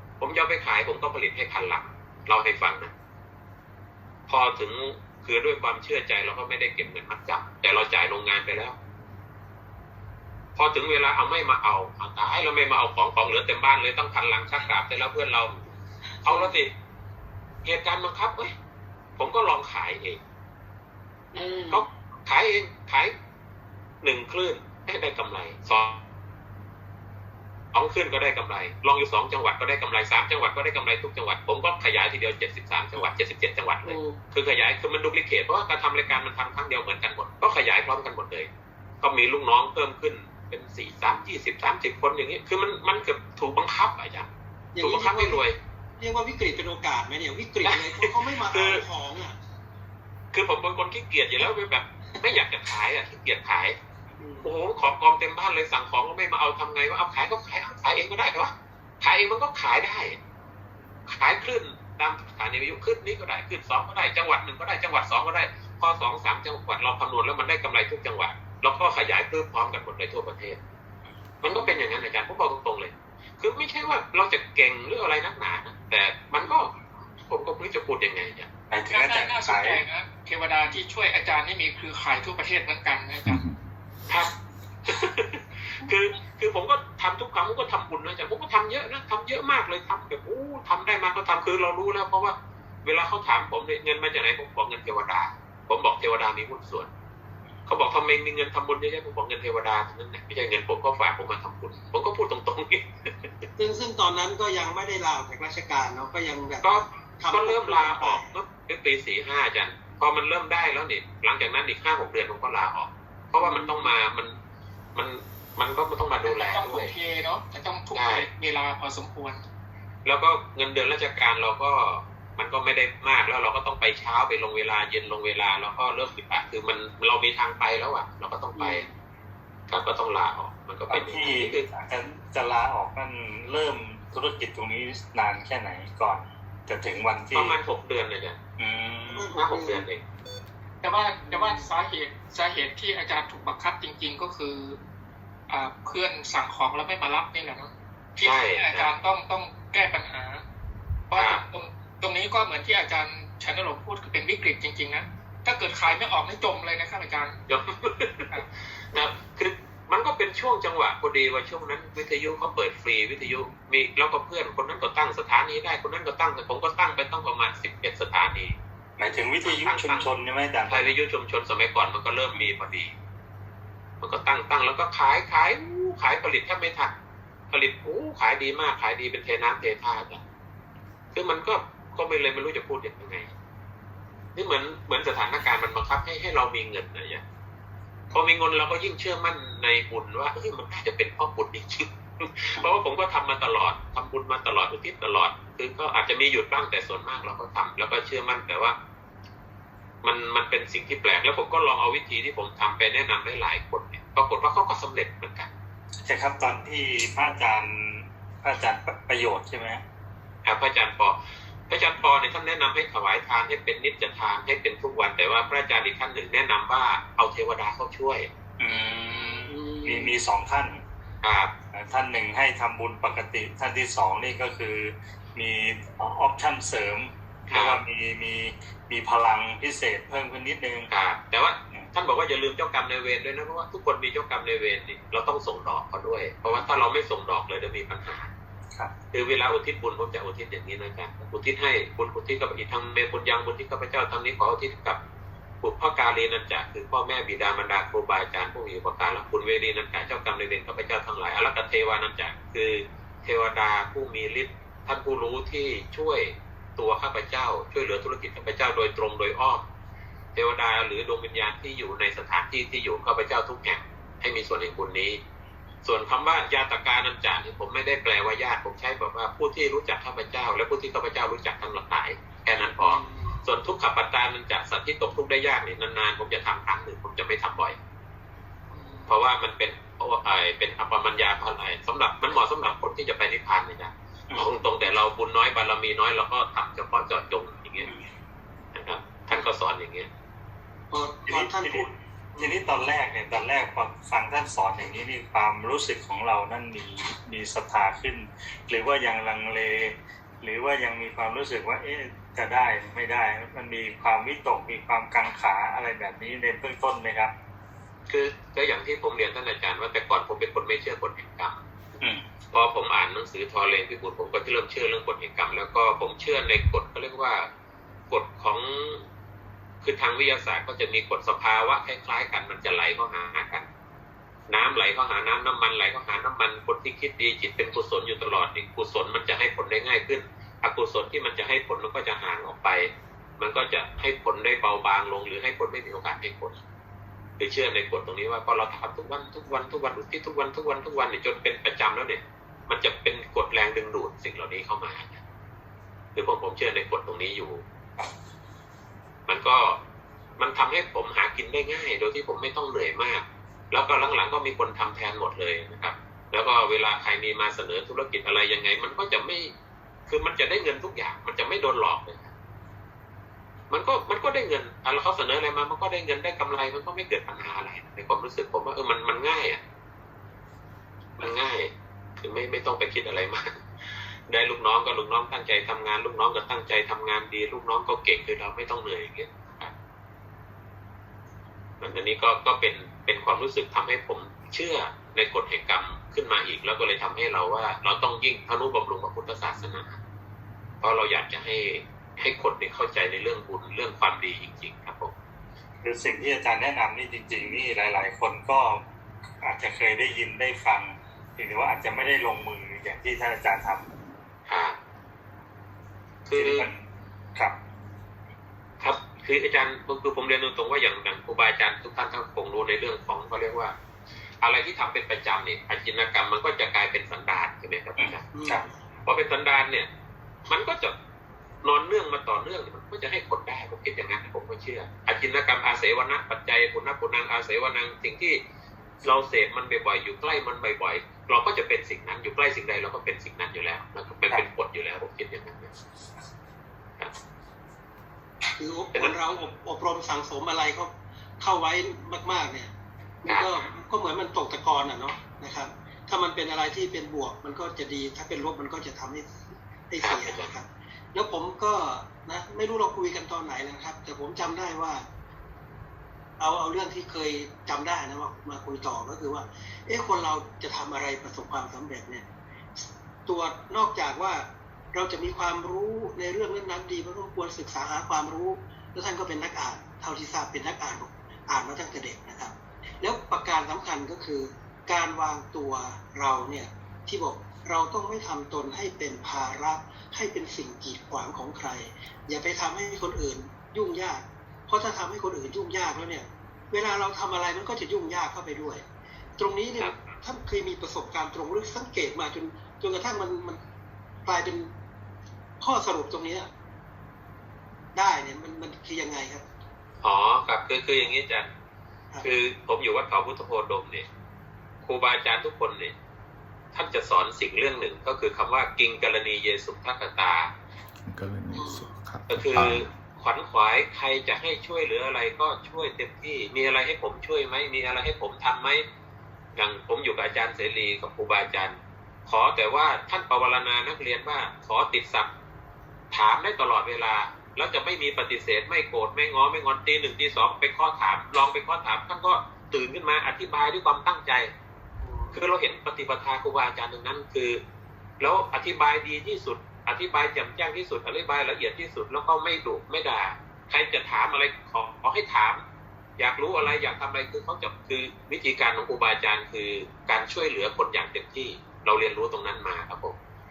ผมจะเอาไปขายผมต้องผลิตให้คันหลักเราให้ฟังนะ พอถึงคือด้วยความเชื่อใจเราก็ไม่ได้เก็บเงินมัดจำแต่เราจ่ายโรงงานไปแล้ว พอถึงเวลาเอาไม่มาเอาเอาตายเราไม่มาเอาของของเหลือเต็มบ้านเลยต้องคันหลังชักกราบแต่แล้วเพื่อนเรา เอาแล้วสิเหตุการณ์บังคับเว้ยผมก็ลองขายเองอืมเขาขายเองขายหนึ่งคลื่นให้ได้กำไรสอง สองคลื่นก็ได้กำไร ลองอยู่สองจังหวัดก็ได้กำไรสามจังหวัดก็ได้กำไรทุกจังหวัด ผมก็ขยายทีเดียวเจ็ดสิบสามจังหวัดเจ็ดสิบเจ็ดจังหวัดเลยอืมคือขยายคือมันดูพลิเคทเพราะว่าการทำรายการมันทำครั้งเดียวเหมือนกันหมด ก็ขยายพร้อมกันหมดเลย ก็มีลูกน้องเพิ่มขึ้นเป็นสี่สามยี่สิบสามสิบคนอย่างนี้ คือมันมันเกือบถูกบังคับอะจ๊ะอย่างถูกนี้บังคับให้รวย เรียกว่าวิกฤตเป็นโอกาสไหมเนี่ยวิกฤตเลยเพราะเขาไม่มาคืเอาอของอะ คือผมเป็นคนขี้เกียจอยู่แล้วแบบไม่อยากจะขายอะขี้เกียจขายอืม โอ้โหของกองเต็มบ้านเลยสั่งของก็ไม่มาเอาทำไงว่าเอาขายก็ขายเอาขายเองก็ได้เหรอวะขายเองมันก็ขายได้ ขายคลื่นตามสถานีวิทยุคลื่นนี้ก็ได้คลื่นสองก็ได้จังหวัดหนึ่งก็ได้จังหวัดสองก็ได้พอสองสามจังหวัดเราคำนวณแล้วมันได้กำไรทุกจังหวัดเราก็ขยายเพิ่มพร้อมกันหมดเลยทั่วประเทศ มันก็เป็นอย่างนั้นอาจารย์ผมบอกตรงๆเลย คือไม่ใช่ว่าเราจะเก่งหรืออะไรนักหนาแต่มันก็ผมก็ไม่รู้จะพูดยังไงอาจารย์หมางน่าอาจารย์น่าสนใจนะเทวดาที่ช่วยอาจารย์นี่มีเครือข่ายทั่วประเทศเหมือนกันนะอาจารย์ ครับคือคือผมก็ทำทุกครั้งผมก็ทำบุญนะอาจารย์ผมก็ทำเยอะนะทำเยอะมากเลยทำแบบโอ้ทำได้มาก็ทำคือเรารู้แล้ว เพราะว่าเวลาเขาถามผมเนี่ยเงินมาจากไหนผมบอกเงินเทวดา ผมบอกเทวดามีหุ้นส่วนเขาบอกทำไมมีเงินทำบุญเยอะแยะผมบอกเงินเทวดาทั้งนั้นแหละไม่ใช่เงินผมก็ฝากผมมาทำบุญผมก็พูดตรงๆนี่ซึ่งซึ่งตอนนั้นก็ยังไม่ได้ลาออกจากราชการเนาะก็ยังแบบก็ทำก็เริ่มลาออกเมื่อปีสี่ห้าอาจารย์พอมันเริ่มได้แล้วนี่หลังจากนั้นอีกห้าหกเดือนผมก็ลาออกเพ ราะว่ามันต้องมามันมันมันก็ต้องมาดูแลต้องด้ทุ่วมยเทเนาะจะต้องทุ่มใช่เทเวลาพอสมควร แล้วก็เงินเดือนราชการเราก็มันก็ไม่ได้มากแล้วเราก็ต้องไปเช้าไปลงเวลาเย็นลงเวลาแล้วก็เริ่มปิดปากคือมันเรามีทางไปแล้วอะ เราก็ต้องไปครับก็ต้องลาออก มันก็ตอเป็นนอย่างที่นี้คือจะจะลาออกนั่นเริ่มธุรกิจตรงนี้นานแค่ไหนก่อน จะถึงวันที่ประมาณหกเดือนเลยจ้ะอืมห้าหกเดือนเอง แต่ว่าแต่ว่าสาเหตุสาเหตุที่อาจารย์ถูกบังคับจริง ๆ ก็คืออ่าเพื่อนสั่งของแล้วไม่มารับนี่แหละเนอะที่ใช่ที่อาจารย์ต้องต้องแก้ปัญหา เพราะตรงตรงนี้ก็เหมือนที่อาจารย์ชันนรงค์พูดคือเป็นวิกฤตจริงๆนะถ้าเกิดขายไม่ออกไม่จมเลยนะครับอาจารย์ยกนะครับคือมันก็เป็นช่วงจังหวะพอดีว่าช่วงนั้น วิทยุเขาเปิดฟรีวิทยุมีแล้วก็เพื่อนคนนั้นก็ตั้งสถานีได้คนนั้นก็ตั้งแต่ผมก็ตั้งไปตั้งประมาณสิบเอ็ดสถานี หมายถึงวิทยุชุมชนใช่ไหมอาจารย์ไทยวิทยุชุมชนสมัยก่อนมันก็เริ่มมีพอดี มันก็ตั้งตั้งแล้วก็ขายขายอู้ขายผลิตแทบไม่ทันผลิตอู้ขายดีมากขายดีเป็นเทน้ำเทท่าจ้ะคือมันก็ก็ไม่เลยไม่รู้จะพูดยังไงนี่เหมือนเหมือนสถานการณ์มันบังคับให้ให้เรามีเงินนะอย่างพอมีเงินเราก็ยิ่งเชื่อมั่นในบุญว่าเฮ้ยมันน่าจะเป็นเพ่อบุญจริงๆเพราะว่าผมก็ทำมาตลอดทำบุญมาตลอดอุทิศตลอด คือก็อาจจะมีหยุดบ้างแต่ส่วนมากเราก็ทำแล้วก็เชื่อมั่นแต่ว่า มันมันเป็นสิ่งที่แปลก แล้วผมก็ลองเอาวิธีที่ผมทำไปแนะนำให้หลายคนเนี่ยปรากฏว่าเขาก็สำเร็จเหมือนกันใช่ครับตอนที่พระอาจารย์พระอาจารย์ประโยชน์ใช่ไหมอ่าพระอาจารย์ปอพระอาจารย์ปอเนี่ยท่านแนะนำให้ถวายทานให้เป็นนิจทานให้เป็นทุกวัน แต่ว่าพระอาจารย์อีกท่านหนึ่งแนะนำว่าเอาเทวดาเข้าช่วย อืมมีมีสองท่าน ครับท่านหนึ่งให้ทำบุญปกติ ท่านที่สองนี่ก็คือมีออปชั่นเสริมเรียกว่ามีมีมีพลังพิเศษเพิ่มขึ้นนิดนึงครับแต่ว่าท่านบอกว่าอย่าลืมเจ้ากรรมนายเวรด้วยนะเพราะว่าทุกคนมีเจ้ากรรมนายเวรนี่เราต้องส่งดอกเขาด้วย เพราะว่าถ้าเราไม่ส่งดอกเลยจะมีปัญหาครับคือเวลาอุทิศบุญผมจะอุทิศอย่างนี้นะจ๊ะอุทิศให้บุญอุทิศกับอีกทางเมบุญยังบุญที่ข้าพเจ้าทางนี้ขออุทิศกับ บุพกาลีนันจะคือพ่อแม่บิดามารดาครูบาอาจารย์ผู้มีอุปการะคุณเวรีนันจะเจ้ากรรมนเวรข้าพเจ้าทั้งหลายอรักเทวานันจะคือเทวดาผู้มีฤทธิ์ท่านผู้รู้ที่ช่วยตัวข้าพเจ้า ช่วยเหลือธุรกิจข้าพเจ้าโดยตรงโดยอ้อมเทวดาหรือดวงวิญญาณที่อยู่ในสถานที่ที่อยู่ข้าพเจ้าทุกแห่งให้มีส่วนแห่งบุญนี้ ส่วนคำว่ายาตการนันจานี่ผมไม่ได้แปลว่าญาติผมใช้แบบว่าผู้ที่รู้จักข้าพเจ้า และผู้ที่ข้าพเจ้ารู้จักทั้งหลายแค่นั้นพอ ส่วนทุกขปัตตานันจะสัตว์ที่ตกทุกข์ได้ยากนี่นานๆผมจะทำครั้งหนึ่งผมจะไม่ทำบ่อย เพราะว่ามันเป็นเพราะว่าไอ้เป็นอปมัญญาภอะไรสำหรับมันเหมาะสำหรับคนที่จะไปนิพพานเลยนะบอกตรงๆแต่เราบุญน้อยบารมีน้อยเราก็ทำเฉพาะเจาะจงอย่างเงี้ยนะครับ ท่านก็สอนอย่างเงี้ยพอพอท่านพูดทีนี้ตอนแรกเนี่ยตอนแรกพอฟังท่านสอนอย่างนี้นี่ความรู้สึกของเรานั่นมีมีศรัทธาขึ้น หรือว่ายังลังเล หรือว่ายังมีความรู้สึกว่า เอ๊ะ จะได้ไม่ได้ มันมีความวิตกมีความกังขาอะไรแบบนี้ในเบื้องต้นไหมครับ คือก็อย่างที่ผมเรียนท่านอาจารย์ว่าแต่ก่อนผมเป็นคนไม่เชื่อกฎแห่งกรรมอืมพอผมอ่านหนังสือทอเลนพิบูลผมก็เริ่มเชื่อเรื่องกฎแห่งกรรม แล้วก็ผมเชื่อในกฎเขาเรียกว่ากฎของคือทางวิทยาศาสตร์ก็จะมีกฎสภาวะคล้ายๆ กันมันจะไหลเข้าหากัน น้ำไหลเข้าหาน้ำน้ำมันไหลเข้าหาน้ำมันคนที่คิดดีจิตเป็นกุศลอยู่ตลอดนี่กุศลมันจะให้ผลได้ง่ายขึ้น อกุศลที่มันจะให้ผลมันก็จะห่างออกไป มันก็จะให้ผลได้เบาบางลง หรือให้ผลไม่มีโอกาสให้ผลคือเชื่อในกฎตรงนี้ว่าพอเราทำทุกวันทุกวันทุกวันอุทิศทุกวันทุกวันทุกวันเนี่ยจนเป็นประจำแล้วเนี่ย มันจะเป็นกฎแรงดึงดูดสิ่งเหล่านี้เข้ามาคือผมผมเชื่อในกฎตรงนี้อยู่ มันก็มันทำให้ผมหากินได้ง่าย โดยที่ผมไม่ต้องเหนื่อยมาก แล้วก็หลังๆก็มีคนทำแทนหมดเลยนะครับ แล้วก็เวลาใครมีมาเสนอธุรกิจอะไรยังไง มันก็จะไม่ คือมันจะได้เงินทุกอย่าง มันจะไม่โดนหลอกเลยครับมันก็มันก็ได้เงินอะแล้วเขาเสนออะไรมา มันก็ได้เงินได้กำไร มันก็ไม่เกิดปัญหาอะไรในความรู้สึกผมว่าเออมันมันง่ายอะ มันง่ายคือไม่ไม่ต้องไปคิดอะไรมากได้ลูกน้องก็ลูกน้องตั้งใจทำงาน ลูกน้องก็ตั้งใจทำงานดี ลูกน้องก็เก่งคือเราไม่ต้องเหนื่อยอย่างเงี้ยครับอันนี้ก็ก็เป็นเป็นความรู้สึกทำให้ผมเชื่อในกฎแห่งกรรม ขึ้นมาอีก แล้วก็เลยทำให้เราว่า เราต้องยิ่งทนุบำรุงพระพุทธศาสนา เพราะเราอยากจะให้ให้คนเนี่ยเข้าใจในเรื่องบุญเรื่องความดีจริง ๆ ครับผมคือสิ่งที่อาจารย์แนะนำนี่จริง ๆ นี่หลาย ๆ คนก็อาจจะเคยได้ยินได้ฟังเพียงแต่ว่าอาจจะไม่ได้ลงมืออย่างที่ท่านอาจารย์ทำครับคือมันครับ ครับคืออาจารย์คือผมเรียนตรงๆว่าอย่างอย่างครูบาอาจารย์ทุกท่านทั้งคงรู้ในเรื่องของเขาเรียกว่า อะไรที่ทำเป็นประจำเนี่ยอาจินกรรมมันก็จะกลายเป็นสันดานใช่ไหมครับอาจารย์ครับพอเป็นสันดานเนี่ย มันก็จะนอนเนื่องมาต่อเนื่องมันก็จะให้คนได้ผมคิดอย่างนั้นผมก็เชื่อ อาจินกรรมอาเสวนะปัจจัยปุณณปุณังอาเสวนังสิ่งที่เราเสพมันบ่อยๆอยู่ใกล้มันบ่อยๆเราก็จะเป็นสิ่งนั้นอยู่ใกล้สิ่งใดเราก็เป็นสิ่งนั้นอยู่แล้วนะครับมันเป็นกฎอยู่แล้วผมคิดอย่างนั้นนะคือคนเราอบอบรมสั่งสมอะไรเขาเข้าไว้มาก ๆ เนี่ยมันก็ ก็เหมือนมันตกตะกอนอะเนาะนะครับ ถ้ามันเป็นอะไรที่เป็นบวกมันก็จะดี ถ้าเป็นลบมันก็จะทำให้ให้เสียนะครับ แล้วผมก็นะไม่รู้เราคุยกันตอนไหนนะครับ แต่ผมจำได้ว่า เอาเอาเรื่องที่เคยจำได้นะว่ามาคุยต่อก็คือว่า เอ๊ะคนเราจะทำอะไรประสบความสำเร็จเนี่ยตัวนอกจากว่าเราจะมีความรู้ในเรื่องเล่นั้นดีเราต้องควรศึกษาหาความรู้ แล้วท่านก็เป็นนักอ่าน เท่าที่ทราบเป็นนักอ่านอ่านมาตั้งแต่เด็กนะครับ แล้วประการสำคัญก็คือ การวางตัวเราเนี่ยที่บอกเราต้องไม่ทำตนให้เป็นภาระให้เป็นสิ่งกีดขวางของใคร อย่าไปทำให้คนอื่นยุ่งยาก เพราะถ้าทำให้คนอื่นยุ่งยากแล้วเนี่ย เวลาเราทำอะไรมันก็จะยุ่งยากเข้าไปด้วย ตรงนี้เนี่ยท่านเคยมีประสบการณ์ตรงหรือสังเกตมาจนจนกระทั่งมันมันกลายเป็นข้อสรุปตรงเนี้ยได้เนี่ยมันมันคือยังไงครับ อ๋อครับคือคืออย่างนี้อาจารย์ ครับคือผมอยู่วัดเขาพุทธโคดมเนี่ยครูบาอาจารย์ทุกคนเนี่ยท่านจะสอนสิ่งเรื่องหนึ่งก็คือคำว่ากิงกรณีเยสุทักตาก็เลยมีสุขครับก็คือขวัญขวายใครจะให้ช่วยเหลืออะไรก็ช่วยเต็มที่มีอะไรให้ผมช่วยไหมมีอะไรให้ผมทำไหมอย่างผมอยู่กับอาจารย์เสรีกับครูบาอาจารย์ ขอแต่ว่าท่านปวารณานักเรียนว่าขอติดสับถามได้ตลอดเวลา แล้วจะไม่มีปฏิเสธไม่โกรธไม่ง้อไม่งอนตีหนึ่งตีสองไปข้อถาม ลองไปข้อถามท่านก็ตื่นขึ้นมาอธิบายด้วยความตั้งใจ คือเราเห็นปฏิปทาครูบาอาจารย์ตรงนั้น คือ แล้วอธิบายดีที่สุด อธิบายแจ่มแจ้งที่สุดอธิบายละเอียดที่สุดแล้วก็ไม่ดุไม่ด่า ใครจะถามอะไรขอขอให้ถาม อยากรู้อะไรอยากทำอะไรคือเขาจะคือวิธีการของครูบาอาจารย์คือการช่วยเหลือคนอย่างเต็มที่เราเรียนรู้ตรงนั้นมาครับผม